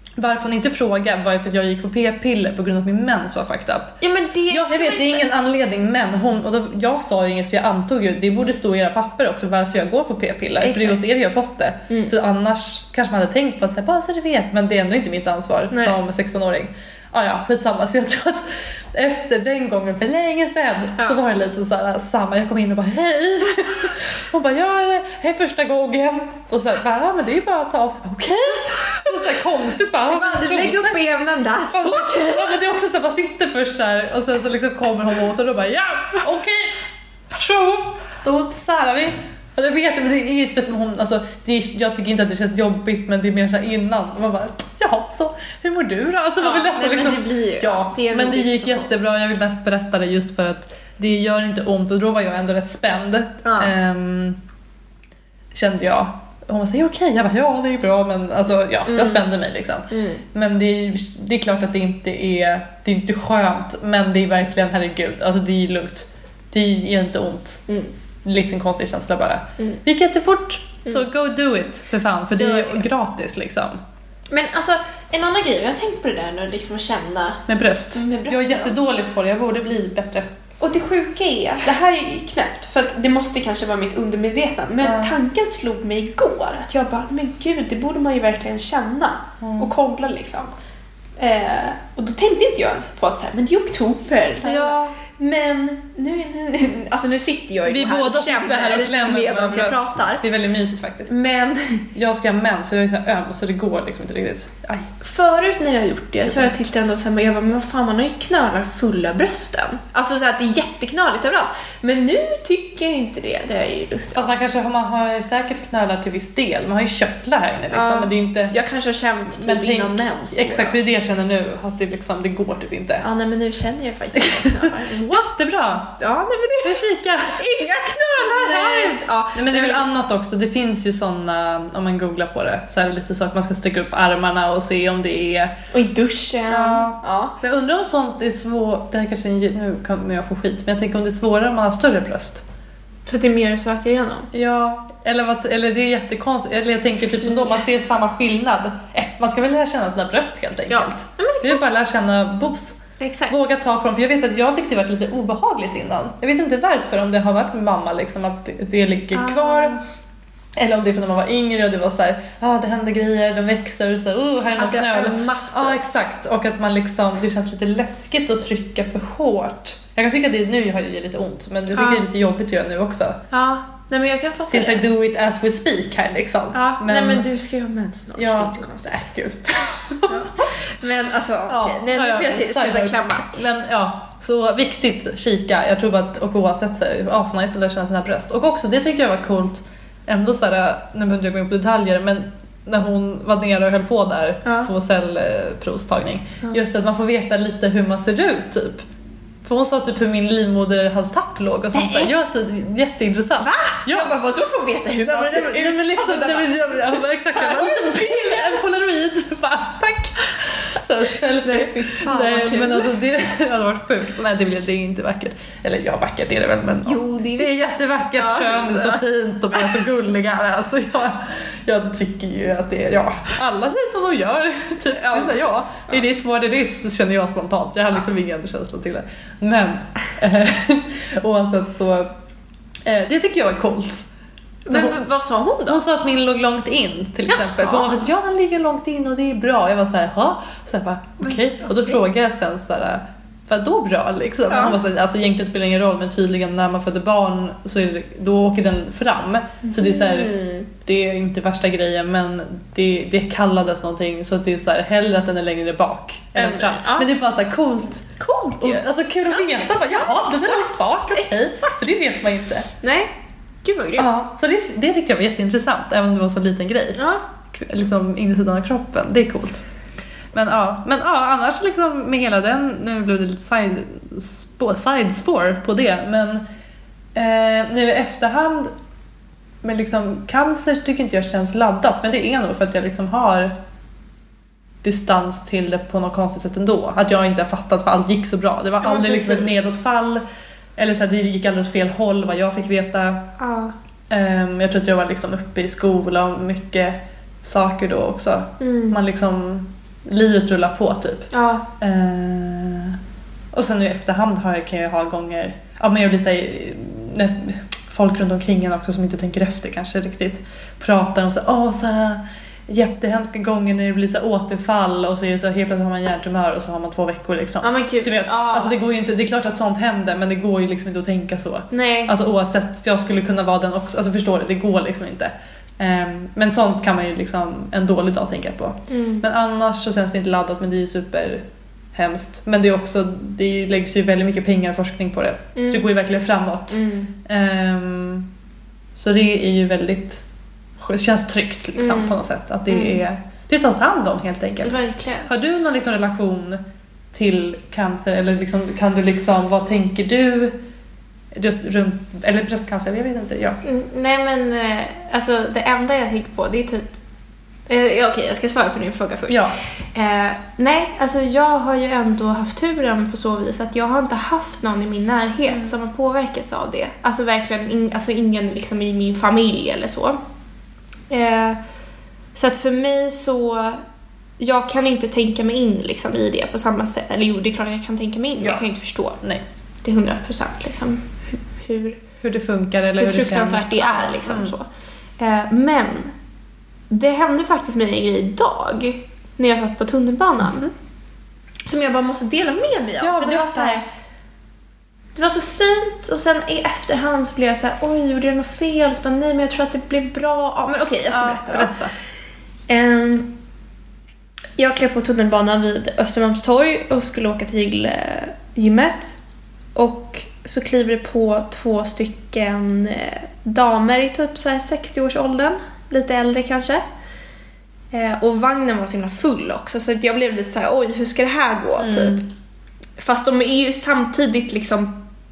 varför hon inte frågade var för att jag gick på p-piller på grund av att min mens var fucked up. Ja men det Ja, jag vet, det är ingen anledning men hon, och då, jag sa ju inget för jag antog ju, det borde stå i era papper också varför jag går på p-piller. För det är hos er jag har fått det. Mm. Så annars kanske man hade tänkt på att bara så du vet, men det är ändå inte mitt ansvar Nej. som 16-åring. Ah, ja, skitsamma. Så jag tror att efter den gången för länge sedan Ja. så var det lite så här, samma. Jag kom in och bara hej. Hon bara ja, här är första gången. Och så här, bara, ja men det är ju bara att ta av sig. Okej. så här konstigt bara. "Ah, Bara, trosor." Lägg upp benen där. Alltså, ja, men det är också så att man sitter först så här och sen så liksom kommer hon åt och då bara ja, okej, så, då särar vi. Och jag vet, men det är ju speciellt hon, alltså, det är, jag tycker inte att det känns jobbigt men det är mer så här innan. Man bara, ja, så hur mår du då? Alltså, vill nästan nej, liksom, men det blir ju. ja, det är men det gick jättebra, jag vill mest berätta det just för att det gör inte ont och då var jag ändå rätt spänd. Ja. Ehm, kände jag. Hon var såhär, okej, jag bara, ja det är bra men alltså ja, jag Mm. spände mig liksom. Mm. Men det är, det är klart att det inte är, det är inte skönt men det är verkligen, herregud, alltså det är lugnt. Det gör inte ont. Mm. En liten konstig känsla bara. Mm. Det gick jättefort, så go do it för fan för det är det. gratis liksom. Men alltså, en annan grej, jag har tänkt på det där nu, liksom att känna. Med bröst. Med bröst, jag är jättedålig på det, jag borde bli bättre. Och det sjuka är att det här är ju knäppt, för det måste kanske vara mitt undermedvetna, men Ja. tanken slog mig igår att jag bara, men gud, det borde man ju verkligen känna Mm. och kolla liksom. Eh, och då tänkte inte jag ens på att så här, men det är oktober. Ja. Men nu, nu, alltså nu sitter jag ju Vi här båda och sitter här och klämmer medan jag pratar. Det är väldigt mysigt faktiskt. Men Jag ska ha mens så jag är så öm så det går liksom inte riktigt. Aj. Förut när jag gjort det så har jag tyckt ändå så här, men jag bara, men vad fan man har ju knölar fulla brösten. Alltså så att det är jätteknöligt överallt. Men nu tycker jag inte det. Det är ju lustigt. Fast man kanske har, man har säkert knölar till viss del. Man har ju körtlar här inne liksom Ja. men det är inte... Jag kanske har känt typ Men innan mens. Exakt, det är det jag känner nu. Att det, liksom, det går typ inte. Ja, nej men nu känner jag faktiskt knölar. What? Det är bra. Ja, nej men det Vi kika. Inga knölar här! Ja, Nej, men det är väl annat också. Det finns ju såna, om man googlar på det, så är det lite att man ska sträcka upp armarna och se om det är... Och i duschen. Ja. ja. Men jag undrar om sånt är svårt, det här kanske är nu kommer jag få skit, men jag tänker om det är svårare om man har större bröst. För att det är mer att söka igenom. Ja, eller, vad, eller det är jättekonstigt. Eller jag tänker typ som då man ser samma skillnad. Eh, man ska väl lära känna sina bröst helt enkelt. Ja, men Det är bara att lära känna boobs. Exakt. Våga ta på dem, för jag vet att jag tyckte det var lite obehagligt innan. Jag vet inte varför, om det har varit med mamma liksom, att det- ligger Ah. kvar. Eller om det är för när man var yngre och det var så här, ja ah, det händer grejer, de växer och så här, oh, här är någon knöl. Ja typ. exakt, och att man liksom, det känns lite läskigt att trycka för hårt. Jag kan tycka att det nu har det lite ont, men jag tycker Ja. det är lite jobbigt att göra nu också. Ja, nej men jag kan fatta Since I det. do it as we speak här liksom. Ja, nej men du ska ju ha mens snart. Ja, nej gud. Men alltså, Ja, okej. Nej, ja, nu ja, får jag se, sluta klämma. Men ja, så viktigt kika. Jag tror bara att, och oavsett så är det asnice att lära känna sina bröst. Och också, det tyckte jag var coolt, ändå såhär, nu behöver jag gå in på detaljer, men när hon var nere och höll på där Ja. på cellprovstagning. Ja. Just att man får veta lite hur man ser ut typ. För hon sa typ hur min livmoderhalstapp låg och sånt där. Jag så jätteintressant. Va? Ja. Jag bara, vadå får veta hur man ser nej, men liksom, nej, men, jag, jag, jag, exakt, jag spel, en polaroid. Bara, tack! Så, selfie. Nej, fan, nej, men alltså, det hade varit sjukt. Nej, det, det är inte vackert. Eller ja, vackert är det väl, men Jo, det är det är jättevackert Ja, kön, det är så fint och de är så gulliga. Alltså, jag, jag tycker ju att det är, ja, alla ut som de gör. Typ. Det är så, här, ja, it is what it is känner jag spontant. Jag har liksom ingen känsla till det. Men eh, oavsett så, eh, det tycker jag är coolt. Men Hon- vad sa hon då? hon sa att min låg långt in till exempel. För hon var ja den ligger långt in och det är bra. Jag var såhär, ja. Så jag bara, okej. Och då frågade jag sen såhär, vad då bra liksom? Ja. Var såhär, alltså egentligen spelar det ingen roll men tydligen när man föder barn så är det, då åker den fram. Så det är såhär, Mm. det är inte värsta grejen men det, det kallades någonting så det är såhär, hellre att den är längre bak än Än- fram. ja. Men det är bara såhär coolt. Coolt Och, ju. alltså kul att veta, bara, jaha den är långt bak, okej. För det vet man inte. Nej, gud vad grymt. Ja, så det, det tyckte jag var jätteintressant även om det var så liten grej Ja. liksom insidan av kroppen. Det är coolt. Men ja, men ja annars liksom med hela den, nu blev det lite side, spår, sidespår på det, men eh, nu i efterhand med liksom cancer tycker inte jag känns laddat, men det är nog för att jag liksom har distans till det på något konstigt sätt ändå. Att jag inte har fattat för allt gick så bra. Det var Ja, aldrig liksom ett nedåtfall, eller så här, det gick aldrig åt fel håll vad jag fick veta. Ja. Ehm, jag tror att jag var liksom uppe i skola och mycket saker då också. Mm. Man liksom, livet rullar på typ. Ja. Ehm, och sen nu i efterhand har jag, kan jag ha gånger, ja men jag blir såhär, folk runt omkring en också som inte tänker efter kanske riktigt pratar om så åh så här jättehemska gånger när det blir så återfall och så är det så helt plötsligt har man hjärntumör och så har man två veckor liksom. ja men kul. Du vet, ja. alltså det går ju inte, det är klart att sånt händer men det går ju liksom inte att tänka så. Nej. Alltså oavsett, jag skulle kunna vara den också. Alltså förstår du, det går liksom inte. Ehm, men sånt kan man ju liksom en dålig dag tänka på. Mm. Men annars så känns det inte laddat men det är ju superhemskt. Men det är också, det läggs ju väldigt mycket pengar och forskning på det. Så det Mm. går ju verkligen framåt. Mm. Ehm, så det är ju väldigt, det känns tryggt liksom Mm. på något sätt. Att det Mm. är, det tas hand om helt enkelt. Verkligen. Har du någon liksom relation till cancer eller liksom, kan du liksom, vad tänker du just runt, eller bröstcancer, jag vet inte. Ja. Mm, Nej men eh, alltså det enda jag tänker på det är typ eh, ja, Okej, jag ska svara på din fråga först. ja. Eh, nej, alltså jag har ju ändå haft turen på så vis att jag har inte haft någon i min närhet Mm. som har påverkats av det. Alltså verkligen in, alltså ingen liksom i min familj eller så. Eh, så att för mig så jag kan inte tänka mig in liksom, i det på samma sätt. Eller jo, det är klart att jag kan tänka mig in, men Ja. jag kan inte förstå Nej. till 100 procent liksom, hur, hur, det funkar eller hur hur, det fruktansvärt känns. det är. Liksom, Mm. så. Eh, men det hände faktiskt mig en grej idag när jag satt på tunnelbanan. Som jag bara måste dela med mig av. Ja, för det var så här, det var så fint och sen i efterhand så blev jag så här, oj gjorde jag något fel? Så bara, nej men jag tror att det blev bra. Ja, men okej, jag ska Ja, berätta då. berätta. Ehm, jag klev på tunnelbanan vid Östermalmstorg och skulle åka till eh, gymmet. Och så kliver det på två stycken eh, damer i typ så här 60-årsåldern, lite äldre kanske. Eh, och vagnen var så himla full också så jag blev lite så här: oj hur ska det här gå? Mm. Typ. Fast de är ju samtidigt liksom